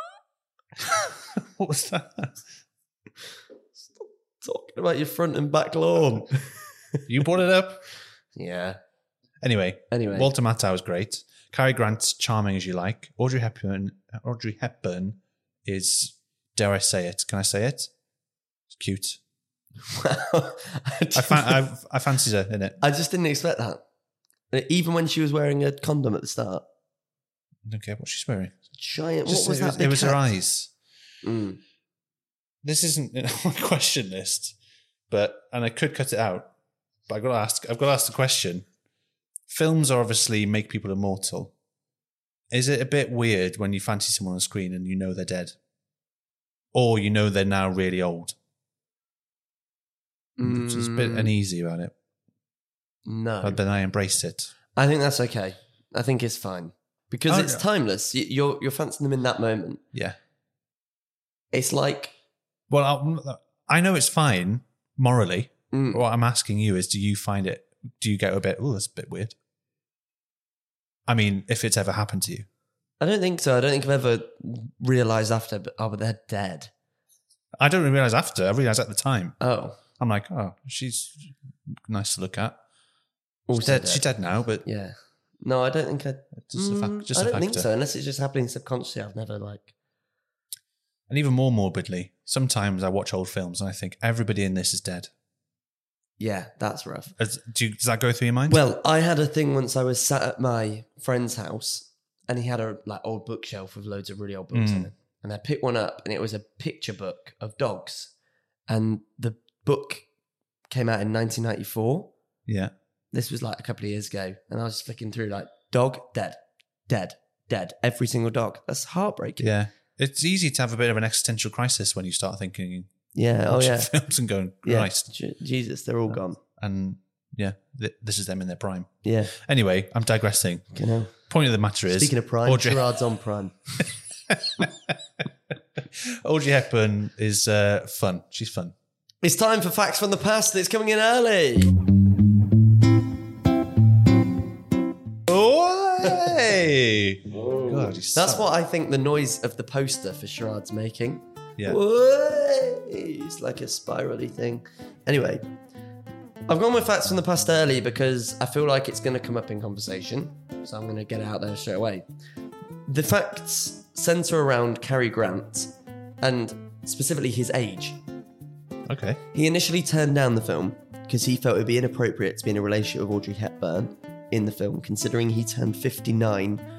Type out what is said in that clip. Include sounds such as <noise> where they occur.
what was that? Talking about your front and back lawn. You brought it up. yeah. Anyway, Anyway. Walter Matthau is great. Cary Grant's charming as you like. Audrey Hepburn. Audrey Hepburn is, dare I say it? Can I say it? It's cute. wow. <laughs> I, I, <laughs> fan- I, I fancied her in it. I just didn't expect that. Even when she was wearing a condom at the start. I don't care what she's wearing. Giant. Just- what was it that? was, it big was her cat? eyes. Mm. This isn't <laughs> in my question list, but and I could cut it out, but I got to ask. I've got to ask the question. Films are obviously make people immortal. Is it a bit weird when you fancy someone on screen and you know they're dead, or you know they're now really old? So It's a bit Mm, uneasy about it, no. but then I embraced it. I think that's okay. I think it's fine because Oh, it's yeah. timeless. Y- You're you're fancying them in that moment. Yeah. It's like Well, I, I know it's fine morally. mm, What I'm asking you is, do you find it? Do you get a bit? Oh, that's a bit weird. I mean, if it's ever happened to you, I don't think so. I don't think I've ever realized after, but oh, but they're dead. I don't realize after. I realized at the time. Oh, I'm like, oh, she's nice to look at. also She's dead. She's dead now, but Yeah. No, I don't think I. it's just a, fac- Mm, just I a don't factor. think so, unless it's just happening subconsciously. I've never like. And even more morbidly, sometimes I watch old films and I think everybody in this is dead. Yeah, that's rough. As- do you, does that go through your mind? Well, I had a thing once. I was sat at my friend's house, and he had a like old bookshelf with loads of really old books in Mm. it. And I picked one up, and it was a picture book of dogs, and the book came out in 1994. yeah. This was like a couple of years ago, and I was flicking through like dog dead, dead, dead, every single dog. That's heartbreaking. Yeah. It's easy to have a bit of an existential crisis when you start thinking, Yeah, Oh watching yeah. <laughs> films and going, Yeah. Christ. Je- Jesus, they're all gone. And yeah, th- this is them in their prime. Yeah. Anyway, I'm digressing. You know. Point of the matter is, Speaking of prime, Audrey- Gerard's on prime. Audrey Hepburn is uh, fun. She's fun. It's time for Facts from the Past. It's coming in early. Oh, hey! <laughs> God, bloody That's what I think the noise of the poster for Sherrod's making. Yeah. Whey! It's like a spirally thing. Anyway, I've gone with facts from the past early because I feel like it's going to come up in conversation. So I'm going to get it out there straight away. The facts center around Cary Grant and specifically his age. Okay. He initially turned down the film because he felt it would be inappropriate to be in a relationship with Audrey Hepburn in the film, considering he turned 59